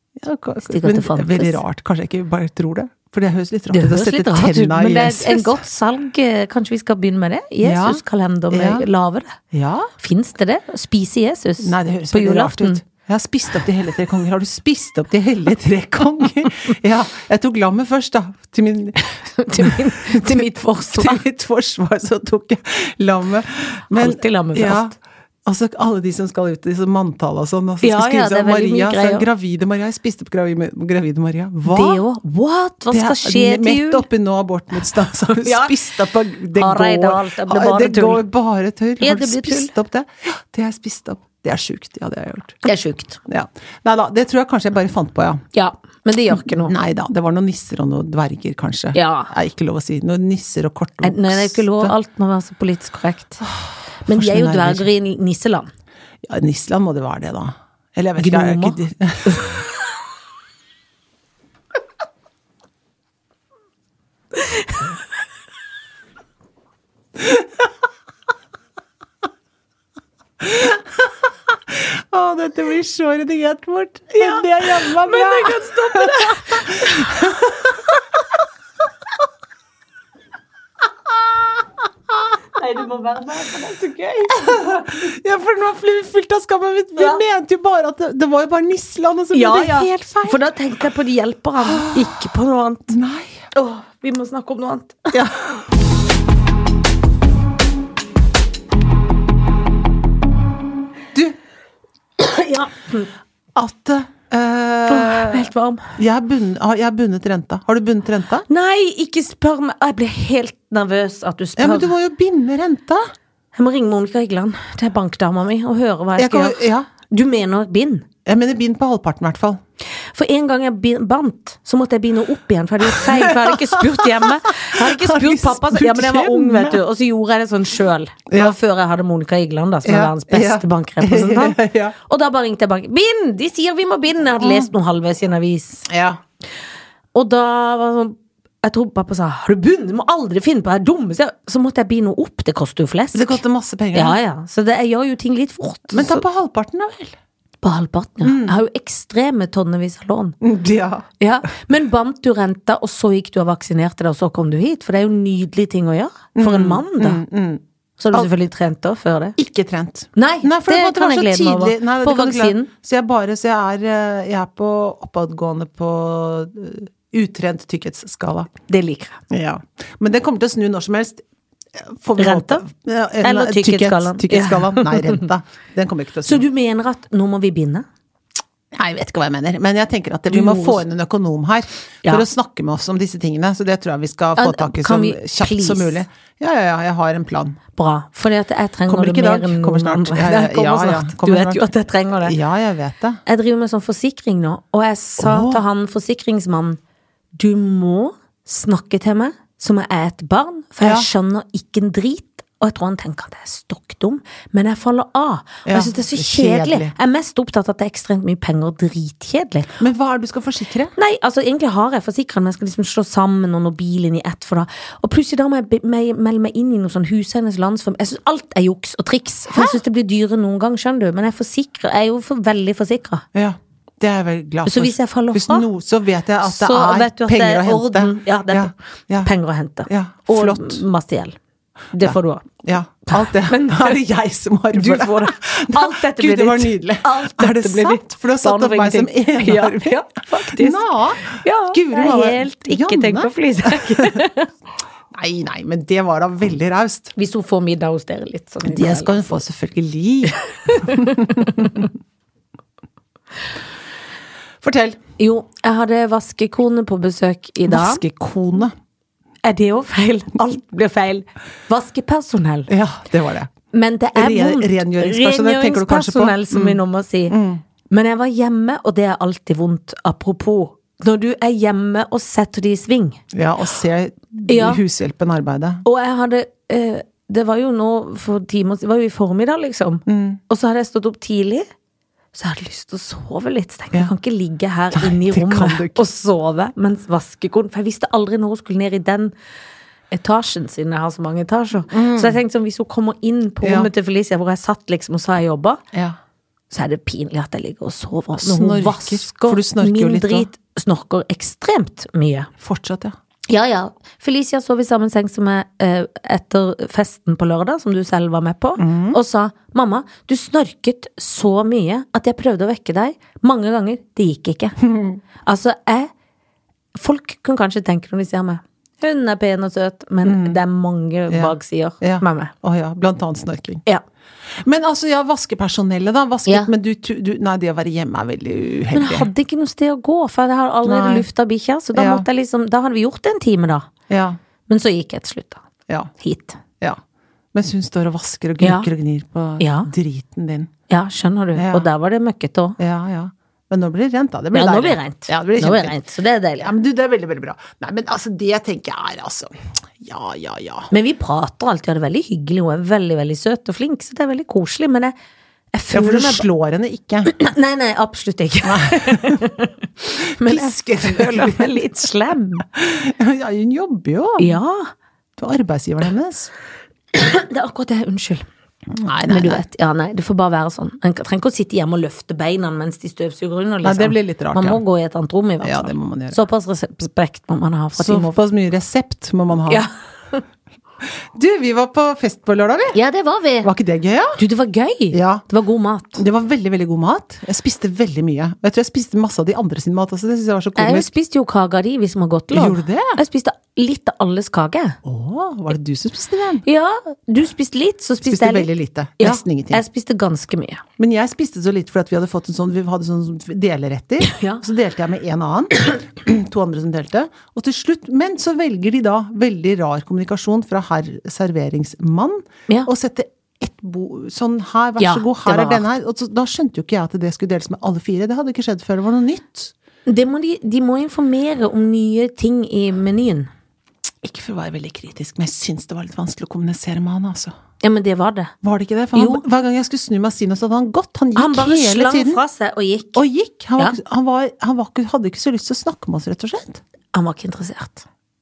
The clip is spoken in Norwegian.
Ja, ka- Stikk at men det fantes. veldig rart, kanskje jeg ikke bare tror det. For det høres litt rart Det ut å høres sette litt rart ut, tenna i men det Jesus. er en godt salg. eh, Kanskje vi skal begynne med det? Ja. Jesus-kalender med Ja. lave det. Ja? Fins det det? Spise Jesus Nei, det høres på veldig rart julaften? ut. Jeg har spist opp de hellige tre konger. Har du spist opp de hellige tre konger? Ja, jeg tok lammet først, da. Til min til, min, til mitt forsvar. til mitt forsvar så tok jeg lammet. Alltid lammet Ja, først. Altså, alle de som skal ut, disse manntallene og sånn. Altså, Ja, skal skrive ja, det seg er om veldig mye Maria, greier. så gravide Maria. Jeg spiste på gravide, gravide Maria. Hva? Det òg. What? Hva Det er skal skje til jul? Midt oppi nå abortmotstand, så har du Ja. spist opp av Det Hareide, går alt, det blir bare det tull. går bare tull. Ja, Har du det blir spist opp det? Ja, det har jeg spist opp. Det er sjukt. Ja, det har jeg gjort. Det er sjukt. Ja. Nei da, det tror jeg kanskje jeg bare fant på, ja. Ja. Men det gjør ikke noe. Nei da, det var noen nisser og noen dverger, kanskje. Ja. Det er ikke lov å si. Noen nisser og Nei, kortvokste. det er ikke lov. Alt må være så politisk korrekt. Men de er jo forsvinner. dverger i nisseland. Ja, Nisland må det være det, da. Eller jeg vet ikke, jeg er ikke. de- Å, dette blir så redigert bort. Men det er jammen meg bra. Men det kan stoppe det. Nei, du må være med, for det er så gøy. Ja, for nå ble vi fylt av skam. men Vi, vi Ja. mente jo bare at det, det var jo bare Nisland, og så ble Ja, det ja. helt feil. For da tenkte jeg på de hjelperne, ikke på noe annet. Nei. Åh, vi må snakke om noe annet. Ja. Du, ja. at eh, Helt varm. jeg, er bundet, har- ah, jeg er bundet renta. Har du bundet renta? Nei, ikke spør meg. Jeg blir helt nervøs at du spør. Ja, men du må jo binde renta. Jeg må ringe Monica Higgeland, det er bankdama mi, og høre hva jeg, Jeg, skal kan, gjøre. ja, Du mener bind? jeg mener bind på halvparten, i hvert fall. For en gang jeg bi- bandt, så måtte jeg begynne opp igjen, for jeg hadde gjort feil. For jeg hadde ikke spurt hjemme. Jeg hadde ikke Har du spurt pappa, så, ja, men jeg var spurt ung, vet du. hjemme? Og så gjorde jeg det sånn sjøl. Det Ja. var før jeg hadde Monica Igland, da, som er Ja, verdens beste ja. bankrepresentant. Ja. Og da bare ringte jeg banken. Bind! De sier vi må binde! Jeg hadde lest noe halvveis i en avis. Ja. Og da var det sånn jeg tror pappa sa 'har du bundet, du må aldri finne på det her dumme'. Så, jeg- så måtte jeg binde noe opp, det koster jo flesk. Det koster masse penger. ja, ja. Så det, jeg gjør jo ting litt fort. Men ta så, på halvparten, da vel. på halvparten, ja. Jeg har jo ekstreme tonnevis av lån. Ja. Mm, Ja, Men bandt du renta, og så gikk du og vaksinerte deg, og så kom du hit? For det er jo nydelige ting å gjøre. For Mm. en mann, da. Så har du selvfølgelig trent da før det. Ikke trent. Nei, for det måtte kan være jeg så glede meg over. tidlig. Nei, det På kan du glede- vaksinen. Så jeg bare Så jeg er, eh, jeg er på oppadgående på eh, utrent tykkhetsskala. Det liker jeg. Ja. Men det kommer til å snu når som helst. Får vi Renta? håpe. Ja, en- Eller tykkhet- tykkhetsskalaen. Tykkhetsskalaen. Nei, renta. Den kommer ikke til å Så snu. du mener at nå må vi binde? Nei, jeg vet ikke hva jeg mener. Men jeg tenker at vi må må- få inn en økonom her for Ja. å snakke med oss om disse tingene. Så det tror jeg vi skal Ja, få tak i kan så vi- kjapt som please. mulig. Ja, ja, ja. Jeg har en plan. Bra. For jeg trenger Kommer det ikke i mer dag, enn kommer noen snart. andre. Ja, ja, Det kommer ja, ja, snart. kommer du vet snart. jo at jeg trenger det. Ja, jeg vet det. Jeg driver med sånn forsikring nå, og jeg sa Åh. til han forsikringsmannen Du må snakke til meg som jeg er et barn, for Ja. jeg skjønner ikke en drit. Og jeg tror han tenker at jeg er stokk dum, men jeg faller av. Og Ja, jeg synes det er så det er kjedelig. kjedelig. Jeg er mest opptatt av at det er ekstremt mye penger og dritkjedelig. Men hva er det du skal forsikre? Nei, altså egentlig har jeg forsikret, men jeg skal liksom slå sammen og nå bilen i ett for da Og plutselig da må jeg be- meg- melde meg inn i noe sånn Huseiernes landsform. Jeg syns alt er juks og triks. For jeg syns det blir dyrere noen gang, skjønner du. Men jeg forsikrer, jeg er jo for, veldig forsikra. Ja, det er jeg vel glad for. Så hvis jeg faller Hvis fra, noe, så vet jeg at det så er vet du at det penger er å hente. orden. Ja, det er ja, Penger å hente. Ja, og flott. masse gjeld. Det får du òg. ja. Alt det. Men- Men er det jeg som arver Du får det. Alt dette blir Gud, det var ditt. nydelig. Alt er det dette blir sant? ditt. For du har satt Barn opp får meg som ingenting. Ja, enearving. ja, faktisk. Nå, Ja, Guri det er malla. helt ikke tenk Janne? på flisejakke. Nei, nei, men det var da veldig raust. Hvis hun får middag hos dere litt sånn i Det kveld. skal hun få, selvfølgelig. Fortell. Jo, jeg hadde vaskekone på besøk i dag. Vaskekone. Er det òg feil? Alt blir feil. Vaskepersonell. Ja, det var det. Men det er Ren- vondt. rengjøringspersonell tenker du kanskje på? Rengjøringspersonell, som vi nå må si. Men jeg var hjemme, og det er alltid vondt. Apropos, når du er hjemme og setter de i sving. Ja, å se Ja. hushjelpen arbeide. Og jeg hadde eh, Det var jo nå for timer siden, det var jo i formiddag, liksom. Mm. Og så hadde jeg stått opp tidlig. Så jeg hadde lyst til å sove litt. Så tenkte jeg, jeg kan ikke ligge her inne i det kan du rommet ikke. og sove mens vaskekonen For jeg visste aldri når hun skulle ned i den etasjen, siden jeg har så mange etasjer. Så jeg tenkte sånn, hvis hun kommer inn på Mm. Ja. rommet til Felicia, hvor jeg satt liksom og sa jeg jobba, Ja. så er det pinlig at jeg ligger og sover. Når hun Snorker, for du vasker snorker jo min litt da. drit. Snorker ekstremt mye. Fortsatt, ja. Ja, ja. Felicia sov i samme seng som meg eh, etter festen på lørdag, som du selv var med på, Mhm. og sa 'mamma, du snorket så mye at jeg prøvde å vekke deg mange ganger. Det gikk ikke'. Altså, jeg Folk kan kanskje tenke når de ser meg. Hun er pen og søt, men det er mange Mhm. Ja. baksider Ja. med meg. Å ja, blant annet snorking. Ja. Men altså, ja, vaskepersonellet, da. Vasket, Ja. men du, tu- du Nei, det å være hjemme er veldig Men uheldig. jeg hadde ikke noe sted å gå, for jeg hadde allerede Nei. lufta bikkja. Så da, Ja. måtte jeg liksom, da hadde vi gjort det en time, da. Ja, Men så gikk jeg til slutt, da. ja, Hit. ja. Mens hun står og vasker og Ja. gnukker og gnir på Ja. driten din. Ja, skjønner du. Ja. Og der var det møkkete òg. Ja, ja. Men nå blir det rent, da. Det blir Ja, nå deilig. blir det rent. Ja, det blir nå blir det kjempefint. rent, så det er deilig. Ja, men du, det er veldig, veldig bra. Nei, men altså, det tenker jeg er altså Ja, ja, ja. Men vi prater alltid, og det er veldig hyggelig. Hun er veldig veldig søt og flink, så det er veldig koselig. Men jeg, jeg Ja, for føler du meg slår henne ikke. Nei, Nei, nei, absolutt ikke. Men jeg Pisker føler meg litt slem. Ja, hun jobber jo. Ja. Du er arbeidsgiveren hennes. Det er akkurat det. Unnskyld. Nei, Men du vet, ja nei, det får bare være sånn. En trenger ikke å sitte hjemme og løfte beina mens de støvsuger under. liksom. Nei, det blir litt rart, Man må ja. gå i et annet rom, i hvert fall. Ja, det må man gjøre. Såpass respekt må man ha for at vi må Såpass mye resept må man ha. ja. Du, vi var på fest på lørdag, vi. ja, det var vi. Var ikke det gøy, ja? Du, det var gøy. Ja. Det var god mat. Det var veldig veldig god mat. Jeg spiste veldig mye. Og jeg tror jeg spiste masse av de andre sin mat også. Det synes jeg var så Jeg komisk. spiste jo kaka di, hvis vi har gått lov. Gjorde du det? Jeg spiste litt av alles kake. Å, var det du som spiste den? Ja, du spiste litt, så spiste, Spiste jeg veldig litt. lite. Ja, Nesten ingenting. Jeg spiste ganske mye. Men jeg spiste så lite fordi at vi hadde fått en sånn, vi hadde sånn deleretter. Ja. Så delte jeg med en annen. To andre som delte. Og til slutt, men så velger de da veldig rar kommunikasjon fra herr serveringsmann. Ja. Og sette ett bo, sånn her, vær Ja, så god, det her var er denne her. Og så, da skjønte jo ikke jeg at det skulle deles med alle fire. Det hadde ikke skjedd før. Det var noe nytt. Det må de, de må informere om nye ting i menyen. Ikke for å være veldig kritisk, men jeg syns det var litt vanskelig å kommunisere med han, altså. Ja, men det var det. Var det ikke det? For Jo. han, hver gang jeg skulle snu meg og si noe, så hadde han gått. Han gikk Han bare hele slang tiden. fra seg og gikk. Og gikk. Han, var, Ja. han, var, han var, ikke- hadde ikke så lyst til å snakke med oss, rett og slett. Han var ikke interessert.